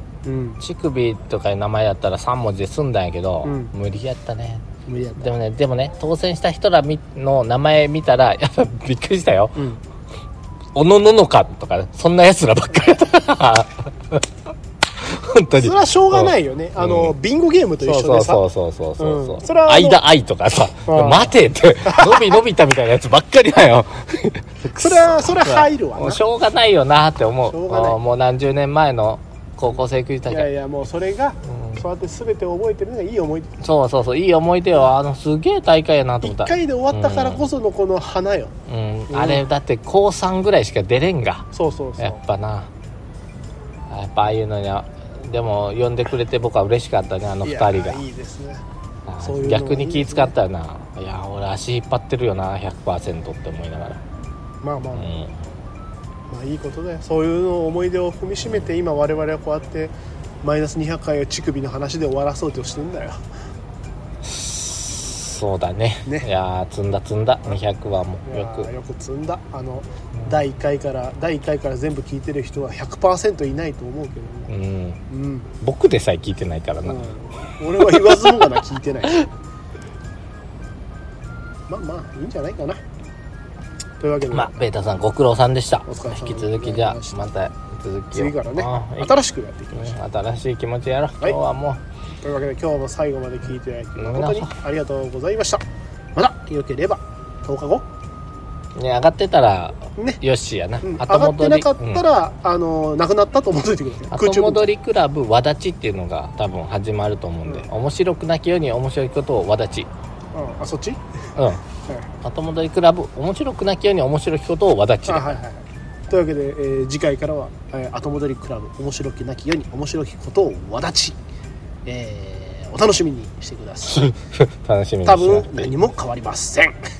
うん乳首とかいう名前だったら3文字で済んだんやけど、うん無理やったね無理やったでもねでもね当選した人らみの名前見たら やっぱびっくりしたようん「おのののか」とかねそんなやつらばっかりやった 本当そにれはしょうがないよよねあのビンゴゲームと一そうそ緒でうさそうそうそうそうそう、うんそれはあの間愛とかさ「うん待て」って「伸び伸びた」みたいなやつばっかりだよそれはそれは入るわもうなしょうがないよなって思うしょうがないうんもう何十年前の高校生クイズ大い会やいやもうそれがうんそうやって全て覚えてるのがいい思い出そうそうそういい思い出よあのすげえ大会やなと思一った回で終わったからこそのこの花ようん、うんあれだって高3ぐらいしか出れんがそうそうそやっうぱなやっぱああいうのにはでも呼んでくれて僕は嬉しかったねあのい2や人がいいですねあそういうのがいい逆に気使ったよないや俺足引っ張ってるよな100%って思いながらまあまあうまんあいいことだよそういうのを思い出を踏みしめて今我々はこうやってマイナス200回を乳首の話で終わらそうとしてんだよそうだねねいやー積んだ積んだ200はもいうよやーくよく積んだあの第1回から第1回から全部聞いてる人は100%いないと思うけどうねんうん、僕でさえ聞いてないからうな、ん、俺は言わずもがな聞いてない まあまあいいんじゃないかなというわけで、まあベータさんご苦労さんでしたお疲れ様で引き続きじゃあまた続きを次からねあー新しくやっていきましょう新しい気持ちやろう、はい今日はもうというわけで今日も最後まで聞いていただき本当にありがとうございましたまたよければ10日後ね上がってたらね、よしやな、うん、上後がっ戻てりなかったら、あのなくなったと思っといてくだうさんい空中後分戻りクラブわだちっていうのが多分始まると思うんで、うん面白くなきように面白いことをわだちうん、あそっち、はうい、ん後戻りクラブ面白くなきように面白いことをわだちあはいはいはいというわけで、えー次回からは、えー後戻りクラブ面白きなきように面白きことをわだち、えーお楽しみにしてくださ い 楽しみにし多なく分ていい何も変わりません